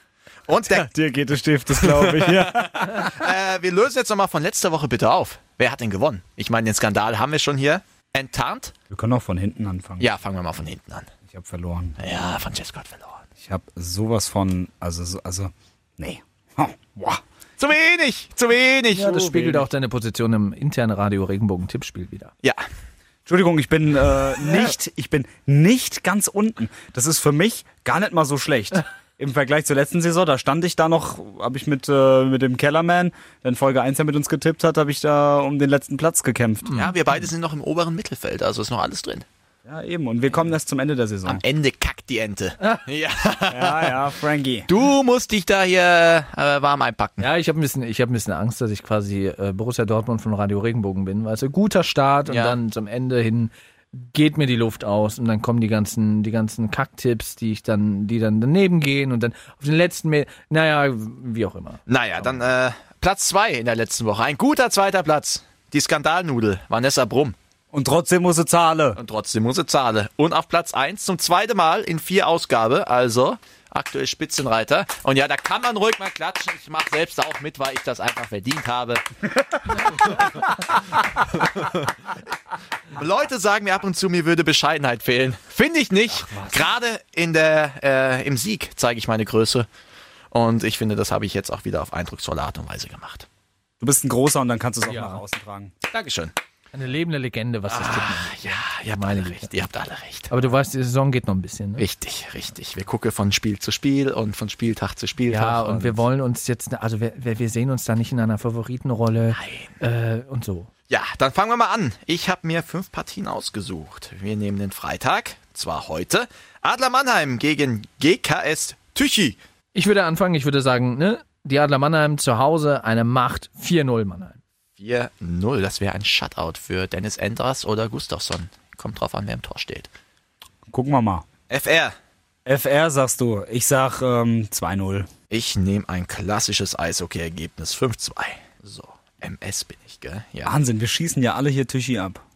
Und der, Dir geht der Stift, das glaube ich. Ja. äh, wir lösen jetzt nochmal von letzter Woche bitte auf. Wer hat denn gewonnen? Ich meine, den Skandal haben wir schon hier. Enttarnt? Wir können auch von hinten anfangen. Ja, fangen wir mal von hinten an. Ich habe verloren. Ja, Francesco hat verloren. Ich habe sowas von, also, so- also, nee. Oh, wow. Zu wenig, zu wenig. Ja, das spiegelt auch deine Position im internen Radio Regenbogen Tippspiel wieder. Ja, Entschuldigung, ich bin äh, nicht, ich bin nicht ganz unten. Das ist für mich gar nicht mal so schlecht. Im Vergleich zur letzten Saison, da stand ich da noch, habe ich mit, äh, mit dem Kellerman, der in Folge 1 ja mit uns getippt hat, habe ich da um den letzten Platz gekämpft. ja, wir beide sind noch im oberen Mittelfeld, also ist noch alles drin. Ja, eben. Und wir kommen erst zum Ende der Am Saison. Ende kackt die Ente. Ah. Ja. Ja, ja, Frankie. Du musst dich da hier äh, warm einpacken. Ja, ich habe ein, bisschen- ich hab ein bisschen Angst, dass ich quasi äh, Borussia Dortmund von Radio Regenbogen bin. Weißt du, guter Start und Ja. dann zum Ende hin geht mir die Luft aus und dann kommen die ganzen, die ganzen Kacktipps, die ich dann, die dann daneben gehen und dann auf den letzten, Me naja, wie auch immer. Naja, dann äh, Platz 2 in der letzten Woche. Ein guter zweiter Platz. Die Skandalnudel, Vanessa Brumm. Und trotzdem muss er zahlen. Und trotzdem muss sie zahlen. Und auf Platz 1 zum zweiten Mal in vier Ausgabe, also aktuell Spitzenreiter. Und ja, da kann man ruhig mal klatschen. Ich mache selbst auch mit, weil ich das einfach verdient habe. Leute sagen mir ab und zu, mir würde Bescheidenheit fehlen. Finde ich nicht. Gerade in der, äh, im Sieg zeige ich meine Größe. Und ich finde, das habe ich jetzt auch wieder auf eindrucksvolle Art und Weise gemacht. Du bist ein großer und dann kannst du es auch nach außen tragen. Dankeschön. Eine lebende Legende, was das Ah. Tippen angeht. Ja, ihr habt alle recht. Ihr habt alle recht. Aber du weißt, die Saison geht noch ein bisschen. Ne? Richtig, richtig. Wir gucken von Spiel zu Spiel und von Spieltag zu Spieltag. Ja, und wir wollen uns jetzt, also wir, wir wir sehen uns da nicht in einer Favoritenrolle äh, und so. Ja, dann fangen wir mal an. Ich habe mir fünf Partien ausgesucht. Wir nehmen den Freitag, zwar heute. Adler Mannheim gegen GKS Tüchi. Ich würde anfangen, ich würde sagen, ne? Die Adler Mannheim zu Hause, eine Macht 4-0 Mannheim. 4-0. Das wäre ein Shutout für Dennis Endras oder Gustafsson. Kommt drauf an, wer im Tor steht. Gucken wir mal. FR. FR sagst du. Ich sag ähm, 2-0. Ich nehme ein klassisches Eishockey-Ergebnis. 5-2. So, MS bin ich, gell? Ja. Wahnsinn, wir schießen ja alle hier Tischi ab.